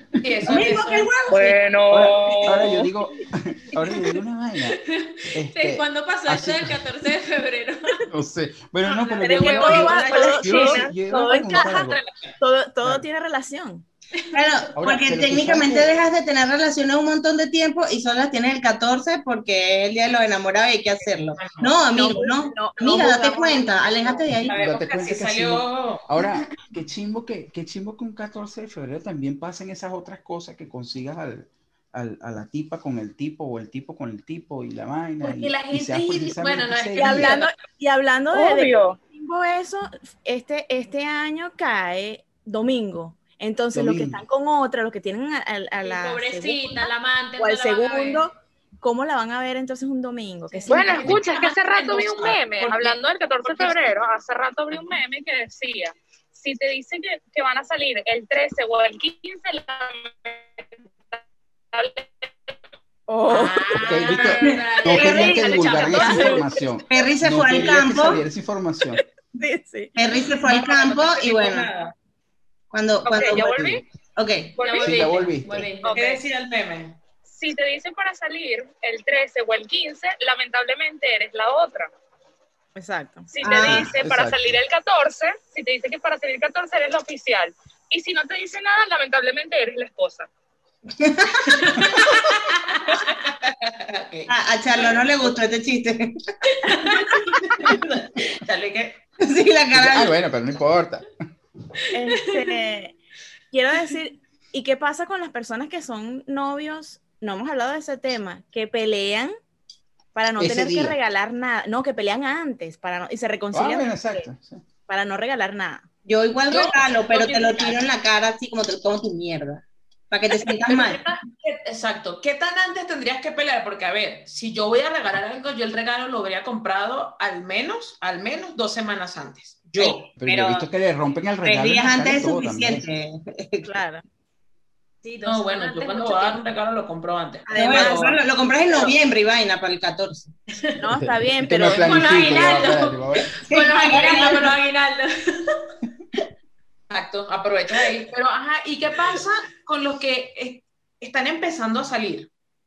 eso, Mismo eso. que el huevo. Bueno. Ahora, ahora yo digo, ahora yo digo una vaina. Sí, Este, ¿Cuándo pasó así- esto del 14 de febrero? no sé. Bueno, no, pero Pero es yo que iba- todo yo- va, todo, yo iba- todo- yo iba a todo preguntar encaja, algo. todo, todo Claro. tiene relación. Claro, Ahora, porque pero tú técnicamente sabes que- dejas de tener relaciones un montón de tiempo y solo las tienes el 14 porque es el día de los enamorados y hay que hacerlo. No, amigo, no. Amiga, date juzgamos. cuenta, aléjate de ahí. Sabemos Date que así cuenta que salió. Ahora, qué chimbo que, qué chimbo que un 14 de febrero también pasen esas otras cosas que consigas al, al- a la tipa con el tipo o el tipo con el tipo y la vaina. Porque la gente sea pues es- precisamente bueno, no, es ese que Y día. hablando, y hablando de, de Obvio. domingo eso, este, este año cae domingo. Entonces, los que Domingo. están con otra, los que tienen a, a- a la Pobrecita, segunda la amante. o al no la van a ver. segundo, ¿cómo la van a ver entonces un domingo? Que sí. Bueno, Sí, escucha, es que hace rato vi un porque- meme, hablando del 14 de febrero, hace rato vi un meme que decía, si te dicen que, que van a salir el 13 o el 15, Oh, Ok, viste, Ah, No dale, quería que dale, divulgaran chamo, esa dale. información. Perry se No fue al quería que campo, saliera esa información. sí, sí. Perry se fue al campo y bueno, Nada. cuando... cuando ¿ya volví? Ok, Volví. Sí, ya volviste. ¿Qué decía el meme? si te dicen para salir el 13 o el 15, lamentablemente eres la otra. Exacto. Si te Ah, dicen para exacto. salir el 14, si te dicen que para salir el 14 eres la oficial. Y si no te dice nada, lamentablemente eres la esposa. Ok. Ah. a, a Charlo no le gustó este chiste. Dale que. sí, la cara... Ah, bueno, pero no importa. Este, quiero decir, ¿y qué pasa con las personas que son novios? No hemos hablado de ese tema, que pelean para no Ese tener día. que regalar nada. No, que pelean antes para no, y se Ah, reconcilian bueno, exacto. sí. para no regalar nada. Yo igual Yo- regalo, pero yo te lo quiero tiro en la cara así como te como tu mierda. Para que te sientas Pero mal. ¿qué tan- qué- Exacto. ¿Qué tan antes tendrías que pelear? Porque, a ver, si yo voy a regalar algo, yo el regalo lo habría comprado al menos, al menos dos semanas antes. Yo. Pero, yo he visto que le rompen el Tres regalo. días en la cara antes es y todo también. suficiente. Claro. Sí, dos No, semanas bueno, yo antes, cuando mucho voy a dar un tiempo. regalo lo compro antes. Bueno, Además, eso lo, lo compras en noviembre y vaina para el 14. no, está bien, Que pero me planifique, Con ya, aguinaldo. claro, bueno. Con los aguinaldos, con los aguinaldos. Exacto, aprovecha ahí. Pero, ajá, ¿y qué pasa con los que eh, están empezando a salir?